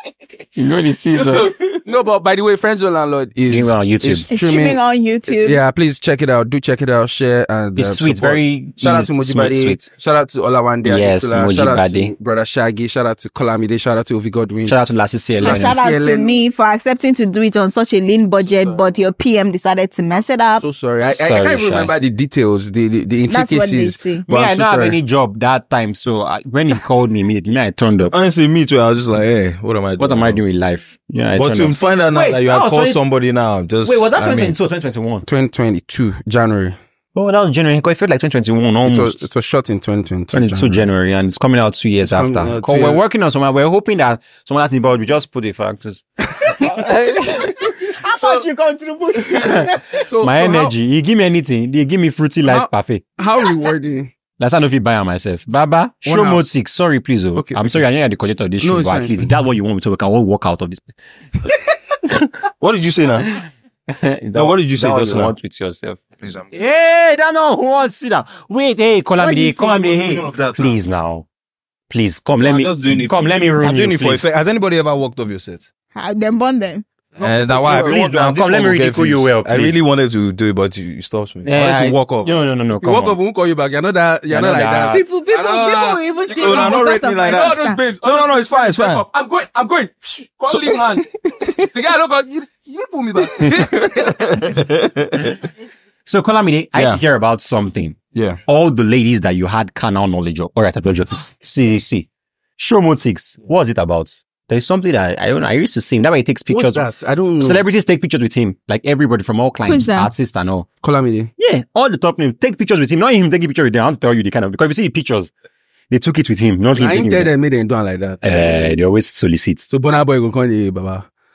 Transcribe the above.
You know the season. no, but by the way, Friends on Landlord is Doing well on YouTube. is It's streaming on YouTube. Yeah, please check it out. Do check it out. Share and It's uh, sweet, support. very Shout out to easy, smooth, Mojibade. sweet. Shout out to Olawande. Yes, Akintola. Shout out to Mojibade. Brother Shaggy. Shout out to Kolamide. Shout out to Ovy Godwin. Shout out to Lasisi CLN. And shout out to CLN. me for accepting to do it on such a lean budget, but your PM decided to mess it up. so sorry. I, I, I Sorry, can't even Shy. remember the details, the the, the That's what they intricacies. say. but me, I'm I so don't have sorry. any job that time, so I, when he called me immediately, me, I turned up. Honestly, me too. I was just like, hey, what am I doing? What am I doing with life? Yeah, But to find out now Wait, that you that have was called 20 somebody now, just Wait, was that I 2022 or 2021? 2022 January. Oh, that was January. Because it felt like 2021 It almost. was, it was shot in 2022. 22 January and it's coming out two years after. out 'Cause two we're years. working on some. We're hoping that some of that thing, but we just put the factors. How much you contribute? So, My so how- energy. you give me anything. They give me fruity life How- parfait. How, rewarding? That's not if you buy it myself. Baba, show One mode six. Sorry, please. Oh. Okay, I'm okay. sorry. I know you're the coordinator of this No, show, but fine, at it's least that's what you want me to. We can all walk out of this. What did you say now? No, what did you say That just what you now? want with yourself. Please, I'm- Hey, that's not know who wants sit down. Wait, hey, What do Kolamide, you say? Kolamide, None of hey. Please now. Please, come, let I'm me, just doing it come, let me room I'm doing you, it for please. effect. Has anybody ever walked off your set? Then burn them. Eh, and that why I Please want- now, this come, let one me will get you views. well, I really wanted to do it, but you, you stopped me. Eh, I Yeah, wanted to walk off. No, no, no, no. You Come walk on. off, we won't call you back. You're not that, you're You're not not like that- that. People, people, people even think no, no, I'm don't because rate me like my that. those babes. No, no, no, it's fine, it's fine. I'm going, I'm going. Shh, Call leave hand. the guy don't go, you, you didn't pull me back. So, Kolamide, I Yeah. used to hear about something. Yeah. All the ladies that you had carnal knowledge of. All right, I told you. See, see. Show mode six. What was it about? There's something that I don't know. I used to see him. That way he takes pictures. I don't know. Celebrities take pictures with him. Like everybody from all clients, that? artists and all. Kolamide. Yeah, all the top names take pictures with him. Not him taking picture with them. I to tell you the kind of because if you see the pictures, they took it with him. Not him. I ain't tell them. made them do like that. Uh, they always solicit. So Bonner boy go come the baba.